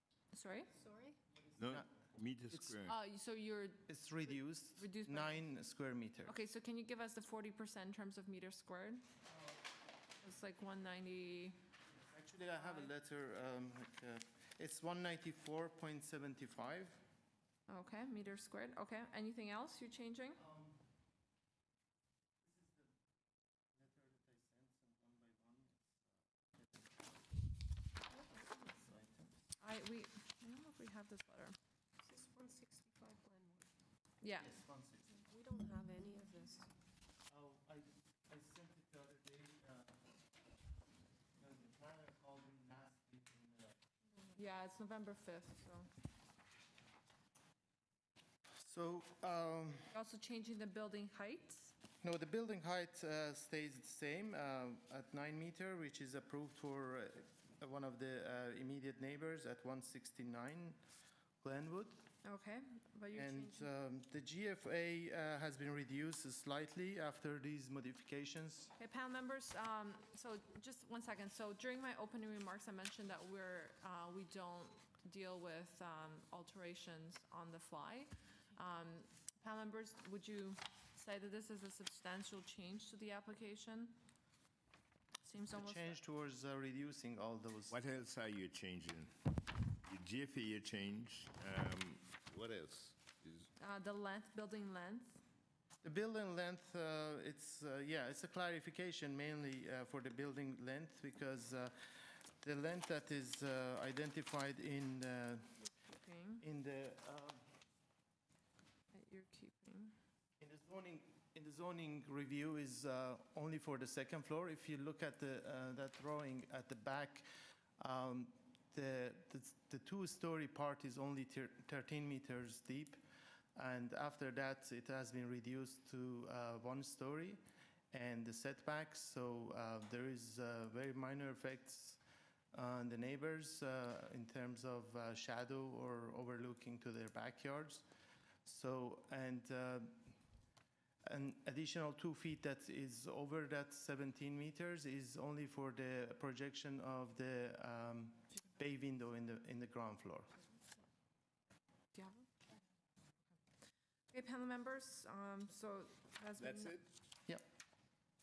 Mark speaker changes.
Speaker 1: Sorry?
Speaker 2: Sorry?
Speaker 3: No, meter
Speaker 4: It's-
Speaker 3: square.
Speaker 1: Uh, so you're,
Speaker 4: It's reduced,
Speaker 1: Reduced by-
Speaker 4: nine square meters.
Speaker 1: okay, so can you give us the forty percent in terms of meters squared? It's like one ninety,
Speaker 4: Actually, I have a letter, um, like, uh, it's 194.75.
Speaker 1: okay, meters squared, okay. Anything else you're changing? I, we, I don't know if we have this letter.
Speaker 2: This is 165 Glenwood.
Speaker 1: Yeah,
Speaker 2: We don't have any of this.
Speaker 4: Oh, I, I sent it the other day, uh, because the planner called me last week and, uh,
Speaker 1: yeah, it's November fifth, so.
Speaker 4: So, um,
Speaker 1: You're Also changing the building heights?
Speaker 4: no, the building height uh, stays the same uh, at nine meter, which is approved for uh, one of the uh, immediate neighbors at 169 Glenwood.
Speaker 1: Okay, but you're
Speaker 4: And
Speaker 1: changing,
Speaker 4: um, the GFA uh, has been reduced slightly after these modifications.
Speaker 1: okay, panel members, um, so just one second, so during my opening remarks, I mentioned that we're, uh, we don't deal with, um, alterations on the fly. Um, panel members, would you say that this is a substantial change to the application? Seems
Speaker 4: The
Speaker 1: almost.
Speaker 4: change towards uh, reducing all those.
Speaker 3: What else are you changing? Your GFA you changed. Um, what else? Is,
Speaker 1: Uh, the length, building length,
Speaker 4: The building length, uh, it's, uh, yeah, it's a clarification mainly uh, for the building length because uh, the length that is uh, identified in, uh,
Speaker 1: keeping,
Speaker 4: in the, um,
Speaker 1: that you're keeping.
Speaker 4: in the zoning, in the zoning review is uh, only for the second floor. If you look at the, uh, that drawing at the back, um, the, the, the two-story part is only thir- 13 meters deep. And after that, it has been reduced to uh, one story and the setbacks. So uh, there is uh, very minor effects on the neighbors uh, in terms of uh, shadow or overlooking to their backyards. So, and uh, an additional two feet that is over that 17 meters is only for the projection of the um, bay window in the, in the ground floor.
Speaker 1: Do you have them? Okay, panel members, um, so that's been.
Speaker 3: that's it?